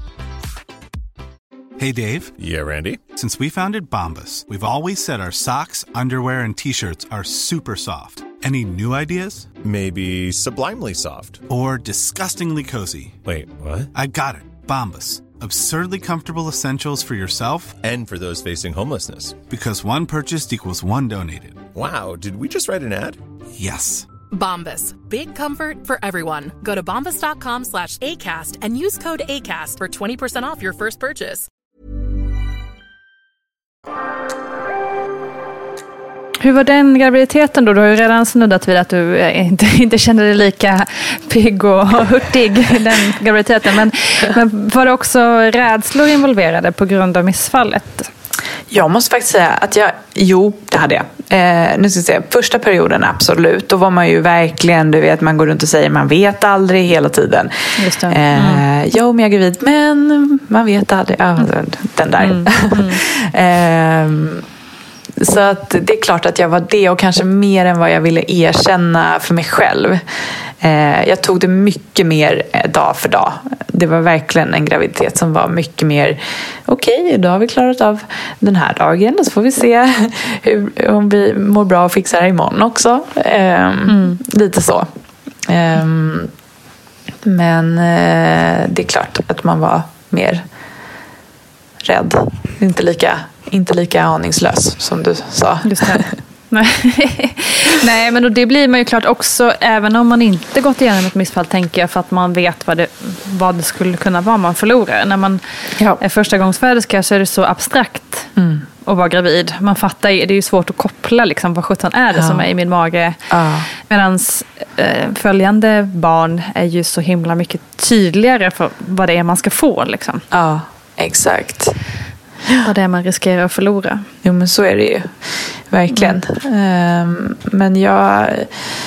Hey Dave, Yeah, Randy. since we founded Bombus, we've always said our socks, underwear, and t shirts are super soft. Any new ideas? Maybe sublimely soft. Or disgustingly cozy? Wait, what? I got it. Bombas. Absurdly comfortable essentials for yourself And for those facing homelessness. because one purchased equals one donated. Wow, did we just write an ad? Yes. Bombas. Big comfort for everyone. Go to bombas.com slash ACAST and use code ACAST for 20% off your first purchase. Hur var den graviditeten då? Du har ju redan snuddat vid att du eh, inte, inte kände dig lika pigg och hurtig i den graviditeten. Men, men var det också rädslor involverade på grund av missfallet? Jag måste faktiskt säga att jag, jo det hade jag. Eh, nu ska jag säga, första perioden absolut. Då var man ju verkligen, du vet man går runt och säger man vet aldrig hela tiden. Just det. Eh, Jo, men jag är gravid, men man vet aldrig. Ja, den där. eh, så att det är klart att jag var det och kanske mer än vad jag ville erkänna för mig själv. Eh, jag tog det mycket mer eh, dag för dag. Det var verkligen en graviditet som var mycket mer okej, okay, då har vi klarat av den här dagen och så får vi se hur, om vi mår bra och fixar det imorgon också. Eh, mm. Lite så. Eh, men eh, det är klart att man var mer rädd. Inte lika, inte lika aningslös som du sa. Just det. Nej, men då det blir man ju klart också, även om man inte gått igenom ett missfall, tänker jag, för att man vet vad det, vad det skulle kunna vara man förlorar. När man ja. är förstagångsföderska så är det så abstrakt mm. att vara gravid. Man fattar det är ju svårt att koppla liksom, vad sjutton är det ja. som är i min mage. Ja. Medan eh, följande barn är ju så himla mycket tydligare för vad det är man ska få. Liksom. Ja, exakt. Vad det är man riskerar att förlora. Jo men så är det ju. Verkligen. Mm. Men jag,